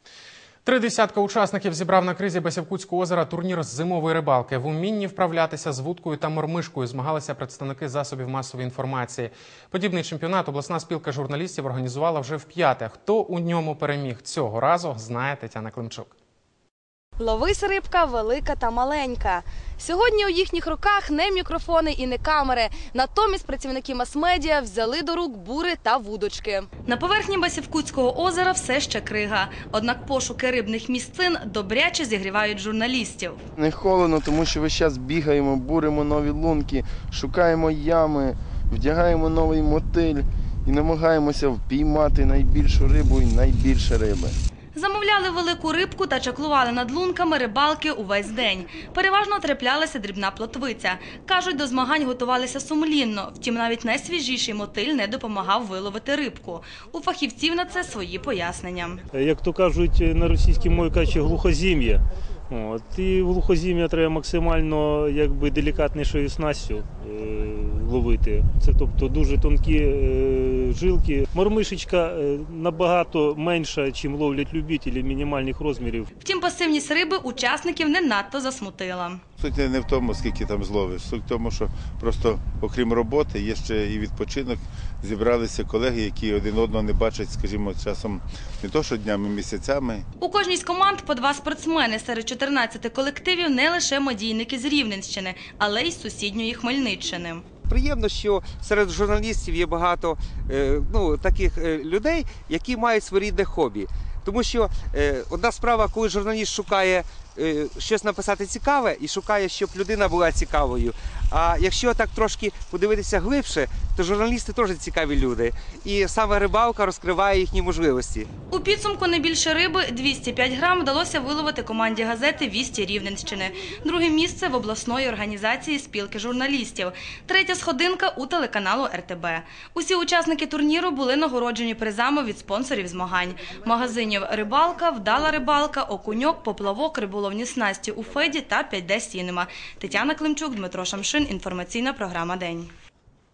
Три десятка учасників зібрав на кризі Басівкутського озера турнір з зимової рибалки. В умінні вправлятися з вудкою та мормишкою змагалися представники засобів масової інформації. Подібний чемпіонат обласна спілка журналістів організувала вже вп'яте. Хто у ньому переміг цього разу, знає Тетяна Климчук. Ловись рибка велика та маленька. Сьогодні у їхніх руках не мікрофони і не камери. Натомість працівники мас-медіа взяли до рук бури та вудочки. На поверхні Басівкутського озера все ще крига. Однак пошуки рибних місцин добряче зігрівають журналістів. Не холодно, тому що весь час бігаємо, буримо нові лунки, шукаємо ями, вдягаємо новий мотиль і намагаємося впіймати найбільшу рибу і найбільше риби. Замовляли велику рибку та чаклували над лунками рибалки увесь день. Переважно траплялася дрібна плотвиця. Кажуть, до змагань готувалися сумлінно. Втім, навіть найсвіжіший мотиль не допомагав виловити рибку. У фахівців на це свої пояснення. як то кажуть на російській мові кажучи, глухозім'я. От, і глухозім'я треба максимально якби, делікатнішою снастю е, ловити. Це тобто дуже тонкі е, жилки. Мормишечка е, набагато менша, чим ловлять любителі мінімальних розмірів. Втім, пасивність риби учасників не надто засмутила. Суть не в тому, скільки там зловиш. Суть в тому, що просто окрім роботи є ще і відпочинок. Зібралися колеги, які один одного не бачать, скажімо, часом не то що днями, місяцями. У кожній з команд по два спортсмени серед 14 колективів не лише медійники з Рівненщини, але й з сусідньої Хмельниччини. Приємно, що серед журналістів є багато е, ну, таких е, людей, які мають своєрідне хобі. Тому що е, одна справа, коли журналіст шукає е, щось написати цікаве і шукає, щоб людина була цікавою. А якщо так трошки подивитися глибше, то журналісти теж цікаві люди. І саме рибалка розкриває їхні можливості. У підсумку не більше риби 205 грам вдалося виловити команді газети Вісті Рівненщини. Друге місце в обласної організації спілки журналістів. Третя сходинка у телеканалу РТБ. Усі учасники турніру були нагороджені призами від спонсорів змагань: магазинів Рибалка, Вдала рибалка, Окуньок, Поплавок, риболовні снасті у Феді та 5D Сінема. Тетяна Климчук, Дмитро Шамшин. Інформаційна програма День.